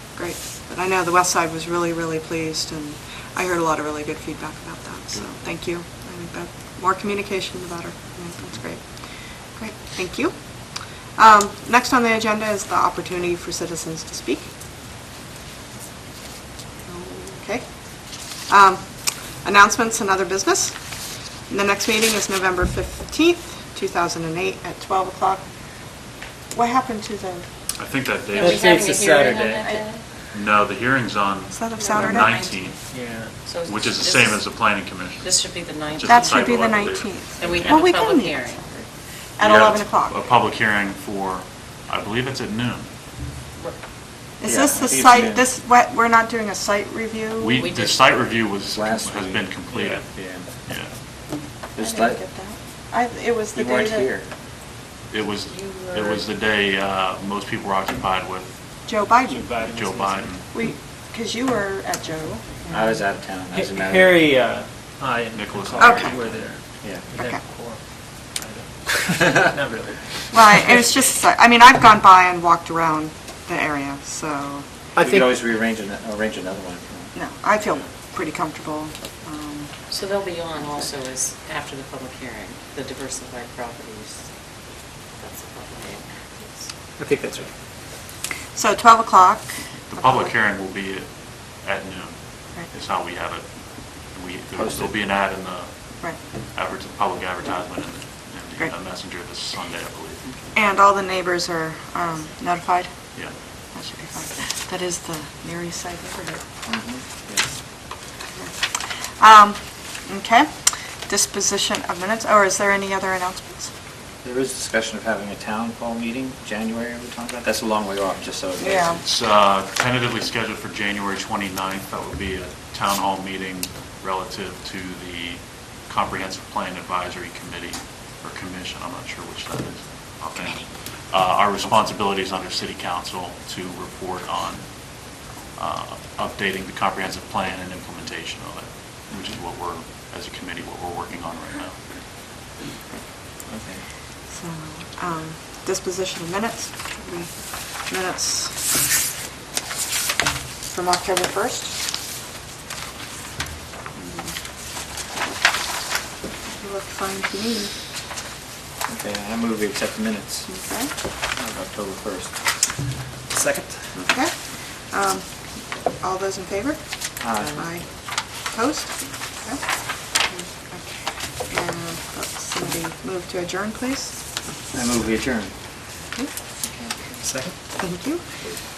great. But I know the west side was really, really pleased, and I heard a lot of really good feedback about that, so Good. thank you. I think that, more communication, the better. I think That's great. Great, thank you. Um, Next on the agenda is the opportunity for citizens to speak. Okay. Um, Announcements and other business. And The next meeting is November 15th, 2008, at 12 o'clock. What happened to the, I think that Are we day, That's- having a it's a hearing on Saturday. that day? no, the hearing's on is that of the Saturday? Ninth. 19th, Yeah. So which is the this same as the planning commission. This should be the ninth. Just That should be the typo, I believe. 19th. And we Well, have we a can public meet. hearing. At We have 11 A o'clock. public hearing for, I believe it's at noon. Is Yeah, this the it's site, noon. this, what- we're not doing a site review? We, We the did- site review was, has Last been week. completed. Yeah. Yeah. I It's didn't like, get that. I, it was the you day that... weren't here. It was, You it were- was the day uh, most people were occupied with Joe Biden. Joe Biden. We, because you were at Joe. I was out of town. I was in Maryland. Harry, uh, I and Nicholas. Nicholas Okay. were there. Yeah. We had Okay. four. I don't- Not really. Right, it was just, a site- I mean, I've gone by and walked around the area, so, We could always rearrange, an- arrange another one. if you no, I feel pretty comfortable. Um, So they'll be on also is after the public hearing, the diversified properties. That's the public. I think that's right. So 12 o'clock. The public hearing will be at noon, Right, is how we have it. We, there'll Posted. be an ad in the Right. advert, public advertisement in the, in the Great. messenger this Sunday, I believe. And all the neighbors are um, notified? Yeah. That should be fine. That is the nearest side neighborhood. want. Mhm. Um, okay, disposition of minutes, or is there any other announcements? Yeah. There was discussion of having a town hall meeting, January, we talked about. That's a long way off, just so. it is. Yeah. It's uh, tentatively scheduled for January 29th. That would be a town hall meeting relative to the Comprehensive Plan Advisory Committee or Commission, I'm not sure which that is. Committee. Our responsibilities under city council to report on uh, updating the comprehensive plan and implementation of it, which is what we're, as a committee, what we're working on right now. Okay. So, um, disposition of minutes, We- minutes from October 1st. You Mm. look fine to me, Okay, I move we accept the minutes okay, of October 1st. Second. okay. Um, All those in favor? Aye. Opposed? Okay. Okay. And, uh, Somebody move to adjourn, please. I move we adjourn. Okay. Second. Thank you.